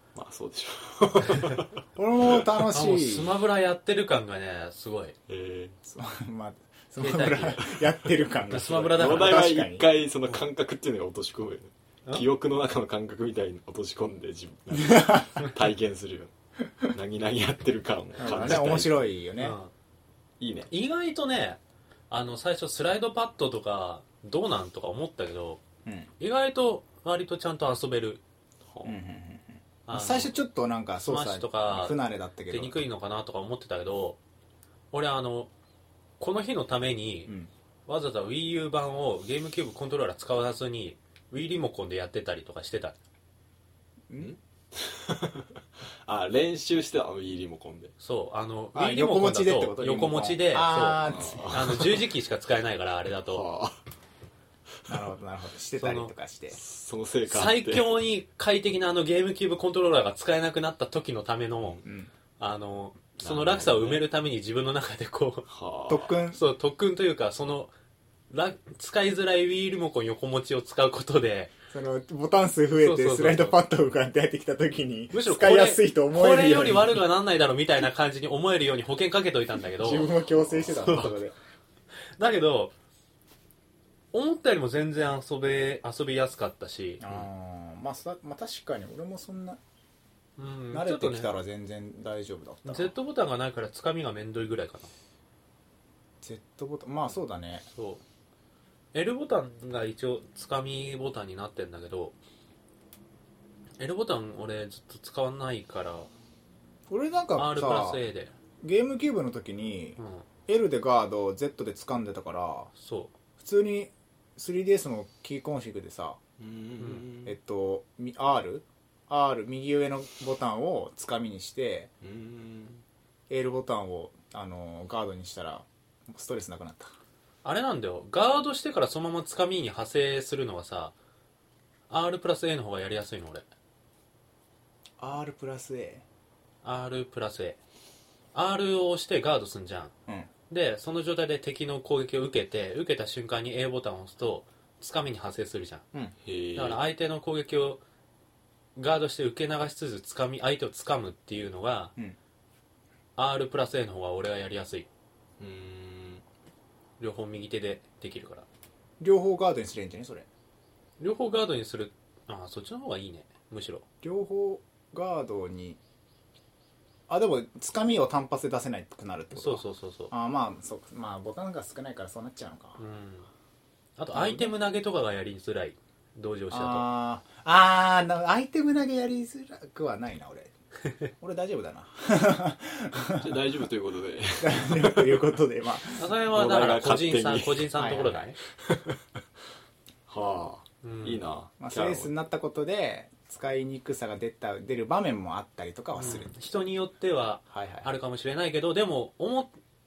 まあそうでしょう俺も楽あもうしスい。マブラやってる感がねすごいえそう まあ、スマブラやってる感がすスごい。マブラー、だか農ら大は確かに一回その感覚っていうのが落とし込むよんね記憶の中の感覚みたいに落とし込んで自分体験するよ何々やってる感をだから感じね、たい面白いよね。うんいいね意外とねあの最初スライドパッドとかどうなんとか思ったけどうん。意外と割とちゃんと遊べるうんうんあの最初ちょっとなんか操スマッシ作ュとか不慣れだったけ出ど。にくいのかなとか思ってたけど俺あのこの日のために、うんわざわざ WiiU 版をゲームキューブコントローラー使わずに Wii リモコンでやってたりとかしてたあ練習してたあのいいリモコンでそうあのあ Wii リモコ横持ンだちでってことと横持ちでそうああーの十字キーしか使えないからあれだとはあなるほど、なるほど。してたりとかして。その成果あって最強に快適なあのゲームキューブコントローラーが使えなくなった時のためのうん。あのその落差を埋めるために自分の中でこうはあ特訓。 そう特訓というかそのら使いづらい Wii リモコン横持ちを使うことでその、ボタン数増えそうそうそて、うそうスライドパッドが出てきた時に、むしろこ使いれやすいと思えこるれよようにり。悪くはなんないだろうみたいな感じに思えるように保険かけといたんだけど自分を強制してたんだ、そこで。だけど思ったよりも全然遊べ遊びやすかったし、あーまあ、さまあ確かに俺もそんな、うん慣れてきちょたっら全然大丈夫だったとねな。 Z ボタンがないからつかみがめんどいぐらいかな Z ボタン、まあそうだね。そう L ボタンが一応つかみボタンになってんだけど L ボタン俺ずっと使わないから俺なんか R プラさス A で、ゲームキューブの時にうん、 L でガード Z で掴んでたからそ普通に 3DS のキーコンフィグでさ、うんえっとみ R? R 右上のボタンをつかみにしてうん L ボタンをあのガードにしたらストレスなくなったうあれなんだよガードしてからそのままつかみに派生するのはさ R プラス A の方がやりやすいの俺 R プラス A R プラス AR を押してガードすんじゃんうんでその状態で敵の攻撃を受けて受けた瞬間に A ボタンを押すとつかみに派生するじゃんへえだから相手の攻撃をガードして受け流しつつ掴み相手を掴むっていうのが、うん R プラス A の方が俺はやりやすいうん両方右手でできるから両方ガードにすりゃいいんじゃないそれ両方ガードにするああそっちの方がいいねむしろ両方ガードにあでもつかみを単発で出せないくなるってことそううそうそうそうあーまあそうまあボタンが少ないからそうなっちゃうのか、うんあとアイテム投げとかがやりづらい同情しだあーあーなアイテム投げやりづらくはないな俺 俺大丈夫だなじゃあ大丈夫ということ でということでまあとそれはだからお前が個勝手人に差個人差のところだねはあうんいいなまあ、キセャラーをスになったことで使いにくさが出た出る場面もあったりとかうはんする、人によってははいはいあるかもしれないけどでも思っ